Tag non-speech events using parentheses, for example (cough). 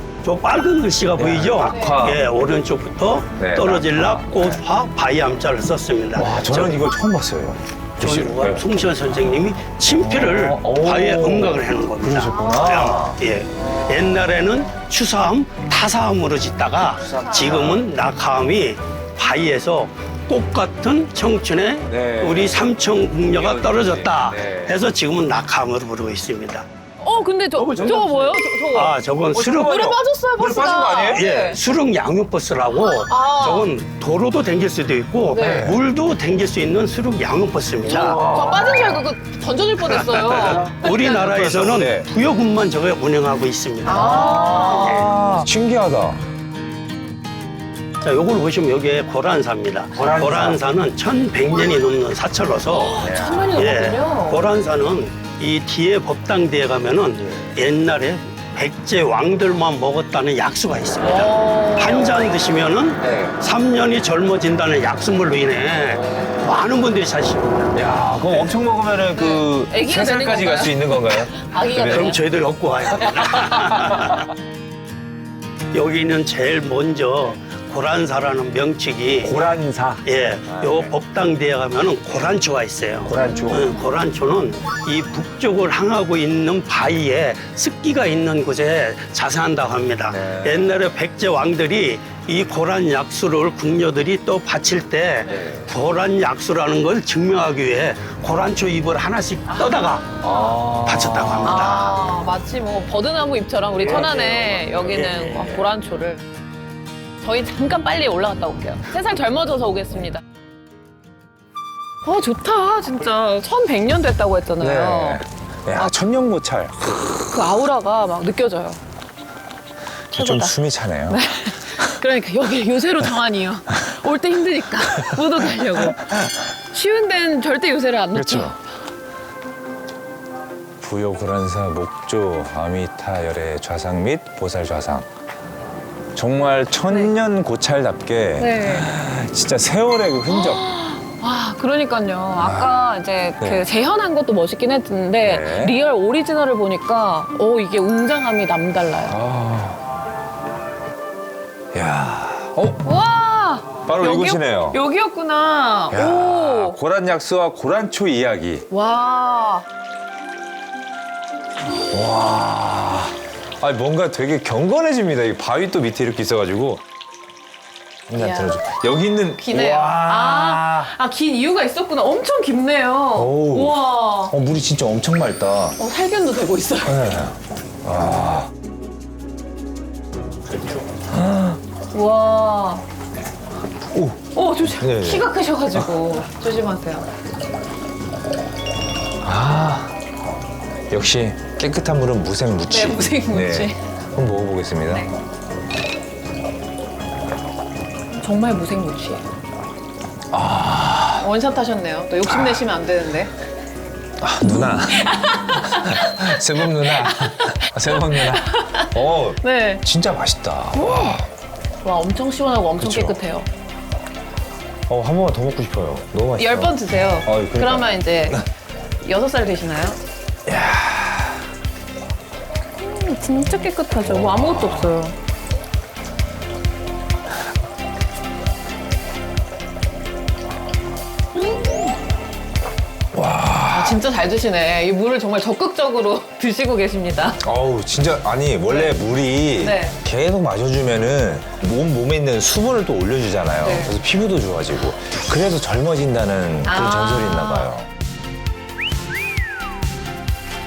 저 빨간 글씨가 보이죠? 낙화. 예, 오른쪽부터 네, 떨어질라 낙화. 꽃화 바이암자를 썼습니다. 와, 저는 이거 처음 봤어요. 전우와 네. 송시환 선생님이 친필을 어, 오. 바위에 음각을 해놓은 겁니다. 그러셨구나. 예. 옛날에는 추사함, 타사함으로 짓다가 지금은 낙하함이 바위에서 꽃 같은 청춘에 네. 우리 삼청 궁녀가 떨어졌다 네. 해서 지금은 낙하함으로 부르고 있습니다. 어 근데 저, 저거 저거 뭐예요? 저, 저거. 아, 저건 수륙. 물에 빠졌어요 물에 버스가. 빠진 거 아니에요? 예, 수륙 양육버스라고 아. 저건 도로도 댕길 수도 있고 네. 물도 댕길 수 있는 수륙 양육버스입니다. 저 빠진 줄 알고 그 던져질 뻔했어요. (laughs) 우리나라에서는 네. 부여군만 저거 운영하고 있습니다. 아, 신기하다. 자, 요걸 보시면 여기에 고란사입니다. 고란사. 고란사 는 1100년이 넘는 사철로서 천만이 예, 넘었군요. 고란사는 이 뒤에 법당대에 가면은 옛날에 백제 왕들만 먹었다는 약수가 있습니다. 오. 한잔 드시면은 네. 3년이 젊어진다는 약수물로 인해 많은 분들이 사십니다. 야, 그럼 엄청 먹으면은 그 네. 애기가 세 되는 살까지 갈 건가요? 수 있는 건가요? (laughs) 아기가 네. 그럼 되냐? 저희들이 업고 와요. (laughs) (laughs) 여기는 제일 먼저 고란사라는 명칭이 고란사. 예, 요 법당대에 가면은 고란초가 있어요. 고란초. 응, 고란초는 이 북쪽을 향하고 있는 바위에 습기가 있는 곳에 자생한다고 합니다. 네. 옛날에 백제 왕들이 이 고란 약수를 궁녀들이 또 바칠 때 네. 고란 약수라는 걸 증명하기 위해 고란초 잎을 하나씩 떠다가 아. 바쳤다고 합니다. 아 마치 뭐 버드나무 잎처럼 우리 천안에 여기는 예, 예, 와, 예. 고란초를 저희 잠깐 빨리 올라갔다 올게요. 세살 젊어져서 오겠습니다. 어 좋다 진짜 1100년 됐다고 했잖아요. 네. 야, 천년 고찰. 그 아우라가 막 느껴져요. 좀 최고다. 숨이 차네요. 그러니까 여기 요새로 정한이요. 올 때 힘드니까 묻어 가려고. 쉬운 데는 절대 요새를 안 넣죠. 그렇죠. 부여 고란사 목조 아미타 열의 좌상 및 보살 좌상. 정말 천년 고찰답게 네. 진짜 세월의 그 흔적. (gasps) 와, 그러니까요. 아까 이제 네. 그 재현한 것도 멋있긴 했는데 네. 리얼 오리지널을 보니까 어 이게 웅장함이 남달라요. 아. 야. 어? 와, 바로 이곳이네요. 여기였구나. 야. 오, 고란 약수와 고란초 이야기. 와, 와. 아 뭔가 되게 경건해집니다. 이 바위 또 밑에 이렇게 있어가지고. 이야. 들어줘. 여기 있는 기네요. 아, 와. 아, 긴 이유가 있었구나. 엄청 깊네요. 오. 우와, 어, 물이 진짜 엄청 맑다. 어, 살균도 되고 있어요. 네. 우와. 오. 어, 조심. 네, 네. 키가 크셔가지고 조심하세요. 아. 역시 깨끗한 물은 무생무치. 네, 무생무치. 한번 먹어보겠습니다. 네. 정말 무생무치예요. 아. 원샷 하셨네요. 또 욕심 내시면 안 되는데. 아, 누나. (laughs) 세범 누나. 세범 누나. 어, 네. 진짜 맛있다. 와. 와, 엄청 시원하고 엄청 그쵸. 깨끗해요. 어, 한 번만 더 먹고 싶어요. 너무 맛있어. 열 번 드세요. 그러니까. 그러면 이제 (laughs) 여섯 살 되시나요? 음, 진짜 깨끗하죠. 뭐 아무것도 없어요. 와. 진짜 잘 드시네. 이 물을 정말 적극적으로 (laughs) 드시고 계십니다. 어우, 진짜, 아니, 원래 물이 네. 계속 마셔주면은 몸, 몸에 있는 수분을 또 올려주잖아요. 네. 그래서 피부도 좋아지고. 그래서 젊어진다는 그런 아. 전설이 있나 봐요.